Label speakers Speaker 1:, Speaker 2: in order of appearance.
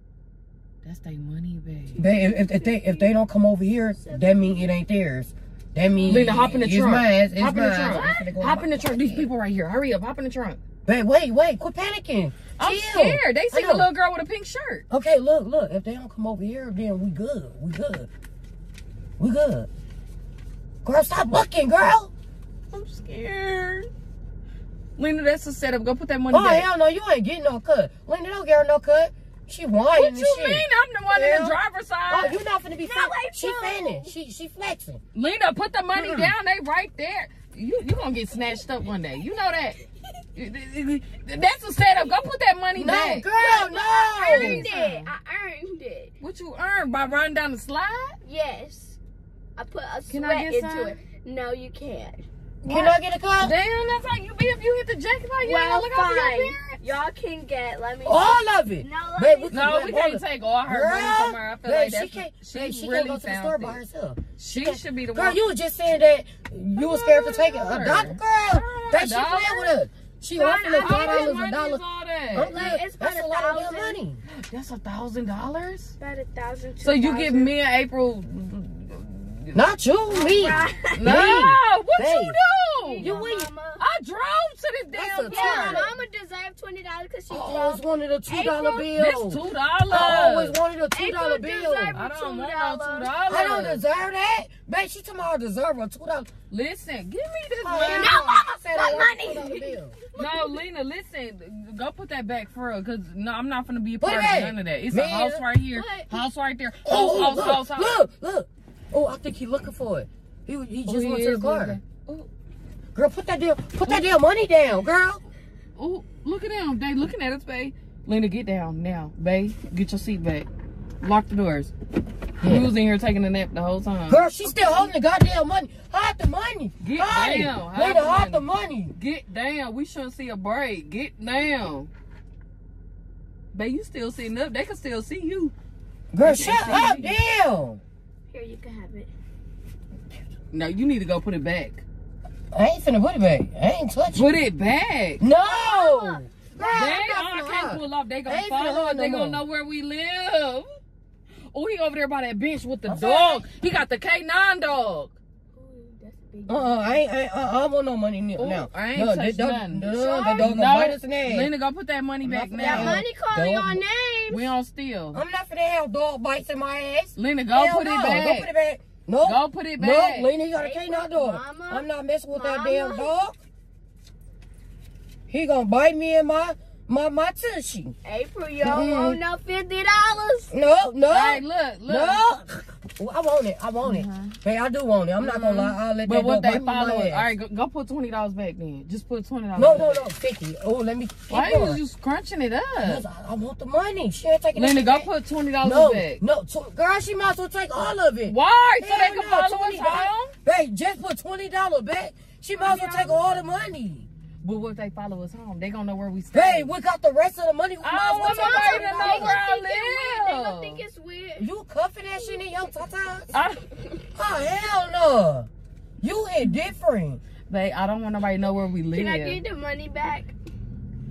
Speaker 1: That's their money, babe.
Speaker 2: They, if, if they if they don't come over here, that mean it ain't theirs. That mean
Speaker 1: Lena, hop in the trunk.
Speaker 2: Mine, it's
Speaker 1: hop in the trunk.
Speaker 2: I'm finna go
Speaker 1: Hop in the trunk. These people right here. Hurry up. Hop in the trunk.
Speaker 2: Wait, wait, wait, quit panicking.
Speaker 1: I'm
Speaker 2: Chill.
Speaker 1: scared. They
Speaker 2: I
Speaker 1: see the little girl with a pink shirt.
Speaker 2: Okay, look, look. If they don't come over here, then we good. We good. We good. Girl, stop looking, girl.
Speaker 1: I'm scared. Lena, that's a setup. Go put that money
Speaker 2: Oh
Speaker 1: back.
Speaker 2: hell no, you ain't getting no cut. Lena don't get her no cut. She whining
Speaker 1: What you
Speaker 2: shit.
Speaker 1: mean? I'm the one in the driver's side.
Speaker 2: Oh,
Speaker 1: side.
Speaker 2: you not finna be flex-
Speaker 3: wait,
Speaker 2: She
Speaker 3: no.
Speaker 2: fanning. She she flexing.
Speaker 1: Lena, put the money
Speaker 2: Mm-mm.
Speaker 1: down. They right there. You you gonna get snatched up one day. You know that. That's a setup. Go put that money
Speaker 2: No,
Speaker 1: back.
Speaker 2: girl,
Speaker 3: I
Speaker 2: no.
Speaker 3: earned it. I earned it.
Speaker 1: What you earned by running down the slide?
Speaker 3: Yes. I put a
Speaker 1: Can I
Speaker 3: sweat
Speaker 1: get
Speaker 3: into
Speaker 1: some?
Speaker 3: it. No, you can't.
Speaker 2: Can I get a cut?
Speaker 1: Damn, that's how you be if you hit the jackpot. You ain't
Speaker 3: Well,
Speaker 1: gonna look out for your
Speaker 3: fine.
Speaker 1: parents.
Speaker 3: Y'all can get. Let me.
Speaker 2: All of it.
Speaker 3: No, let
Speaker 2: Babe,
Speaker 3: me-
Speaker 2: we
Speaker 1: no, we can't take all her money from her. I feel
Speaker 2: Girl,
Speaker 1: like that's
Speaker 2: she can't.
Speaker 1: she,
Speaker 2: babe, she
Speaker 1: really
Speaker 2: can't go to the store
Speaker 1: it.
Speaker 2: by herself.
Speaker 1: She should be the
Speaker 2: Girl,
Speaker 1: one.
Speaker 2: you were just saying that you were scared to take it. A
Speaker 1: Dollar.
Speaker 2: dollar, girl. That she playing with us. She
Speaker 3: Fine,
Speaker 2: offering
Speaker 3: I
Speaker 2: us
Speaker 3: mean,
Speaker 2: five
Speaker 1: How
Speaker 2: dollars
Speaker 1: much
Speaker 2: a dollar.
Speaker 1: money is all that?
Speaker 2: I'm
Speaker 3: Like,
Speaker 2: like,
Speaker 3: it's
Speaker 2: that's a
Speaker 3: a
Speaker 2: lot of damn
Speaker 3: thousand.
Speaker 2: money.
Speaker 1: That's a thousand dollars.
Speaker 3: About a thousand. two
Speaker 1: So you give me and April?
Speaker 2: Not you, me.
Speaker 3: Right.
Speaker 1: No, what
Speaker 2: Babe.
Speaker 1: you do?
Speaker 2: You
Speaker 3: Your
Speaker 2: wait.
Speaker 1: I drove to this
Speaker 2: That's
Speaker 1: damn
Speaker 2: a
Speaker 3: Yeah,
Speaker 1: park.
Speaker 2: dollar.
Speaker 3: mama deserved twenty dollars because she
Speaker 2: Oh, it's
Speaker 3: drove.
Speaker 2: one of two dollar
Speaker 3: April,
Speaker 1: This
Speaker 2: bills.
Speaker 1: two
Speaker 2: I always wanted a two dollar bill.
Speaker 1: I don't want no two
Speaker 3: $2.
Speaker 1: dollars.
Speaker 2: I don't deserve that. Babe, she told me I deserve a two dollar.
Speaker 1: Listen, give me this
Speaker 2: Oh,
Speaker 1: money.
Speaker 3: No, mama,
Speaker 2: Said
Speaker 3: my
Speaker 2: I want a
Speaker 3: money.
Speaker 1: No, Lena, listen. Go put that back for her, cause no, I'm not gonna be a part of none of that. It's
Speaker 2: Me
Speaker 1: a house right here,
Speaker 3: What?
Speaker 1: house right there, house,
Speaker 2: Oh,
Speaker 1: house,
Speaker 2: look,
Speaker 1: house, house.
Speaker 2: look, look. Oh, I think he looking for it. He, he just
Speaker 1: Oh,
Speaker 2: went to
Speaker 1: is
Speaker 2: the car.
Speaker 1: looking. Oh,
Speaker 2: Girl, put that damn, put that damn money down, girl.
Speaker 1: Oh, look at them. They looking at us, babe. Lena, get down now, babe. Get your seat back. Lock the doors. You was in here taking a nap the whole time.
Speaker 2: Girl, she's still holding the goddamn money. Hide the money.
Speaker 1: Get
Speaker 2: hide
Speaker 1: down. Hide
Speaker 2: Later,
Speaker 1: the
Speaker 2: hide
Speaker 1: money.
Speaker 2: the money.
Speaker 1: Get down. We shouldn't see a break. Get down. Babe, you still sitting up. They can still see you.
Speaker 2: Girl,
Speaker 1: They
Speaker 2: shut up,
Speaker 1: see
Speaker 2: damn.
Speaker 3: Here, you can have it.
Speaker 1: No, you need to go put it back.
Speaker 2: I ain't finna put it back. I ain't touching
Speaker 1: Put it back.
Speaker 2: No. Girl,
Speaker 1: They
Speaker 2: I'm not
Speaker 1: all
Speaker 2: finna
Speaker 1: can't pull off. They
Speaker 2: I
Speaker 1: gonna
Speaker 2: ain't finna
Speaker 1: follow
Speaker 2: hide
Speaker 1: us. They
Speaker 2: no
Speaker 1: gonna know where we live. Oh, he over there by that bench with the
Speaker 2: I'm
Speaker 1: dog. He got the K9 dog.
Speaker 3: Ooh, that's a
Speaker 4: big.
Speaker 2: Uh-uh, I ain't, I, ain't, uh, I don't want no money now.
Speaker 1: Ooh,
Speaker 2: now.
Speaker 1: I ain't
Speaker 2: no,
Speaker 1: touched
Speaker 2: that dog,
Speaker 1: nothing.
Speaker 2: no,
Speaker 4: Sure.
Speaker 2: that dog gonna
Speaker 1: No,
Speaker 2: bite us in.
Speaker 1: Lena, go put that money back
Speaker 2: That
Speaker 3: That money calling your name.
Speaker 1: We on steal.
Speaker 2: I'm not finna have dog bites in my ass.
Speaker 1: Lena, go
Speaker 2: Hell
Speaker 1: put
Speaker 2: no.
Speaker 1: it
Speaker 2: Go put it back. No.
Speaker 1: Go put it
Speaker 2: No,
Speaker 1: back.
Speaker 2: Lena, you gotta
Speaker 3: Hey,
Speaker 2: take that dog.
Speaker 3: Mama.
Speaker 2: I'm not messing with that damn dog. He gonna bite me in my my my tushy.
Speaker 3: April, you
Speaker 2: Mm-mm.
Speaker 3: don't want mm-hmm. no fifty dollars.
Speaker 2: No, no,
Speaker 1: All right, look, look.
Speaker 2: no. Well, I want it. I want it. Mm-hmm. Hey, I do want it. I'm not gonna mm-hmm. lie. I'll let
Speaker 1: But
Speaker 2: that
Speaker 1: what
Speaker 2: dog
Speaker 1: they
Speaker 2: bite me in my
Speaker 1: follow us.
Speaker 2: ass.
Speaker 1: All right, go, go put twenty dollars back then. Just put twenty dollars.
Speaker 2: No, no, no, fifty. Oh, let me.
Speaker 1: Why
Speaker 2: are
Speaker 1: you
Speaker 2: going.
Speaker 1: just crunching it up?
Speaker 2: Because I, I want the money. She ain't taking
Speaker 1: Lena,
Speaker 2: that
Speaker 1: go
Speaker 2: back.
Speaker 1: put twenty dollars
Speaker 2: No,
Speaker 1: back.
Speaker 2: no, tw- girl, she might as well take all of it.
Speaker 1: Why? So
Speaker 2: Hell
Speaker 1: they can
Speaker 2: no,
Speaker 1: follow us
Speaker 2: $20.
Speaker 1: home?
Speaker 2: Babe, just put twenty dollars back. She might as well take all the money.
Speaker 1: But what if they follow us home? They gonna know where we stay.
Speaker 2: Hey, we got the rest of the money. We
Speaker 1: I
Speaker 2: might as
Speaker 1: don't
Speaker 2: well
Speaker 1: want
Speaker 2: take
Speaker 1: nobody
Speaker 2: the
Speaker 1: to
Speaker 2: $20.
Speaker 1: know where I live.
Speaker 3: They gonna think it's weird.
Speaker 2: You cuffing that shit in your tatas?
Speaker 1: I,
Speaker 2: Oh hell no! You hit different.
Speaker 1: babe, I don't want nobody to know where we live.
Speaker 3: Can I get the money back?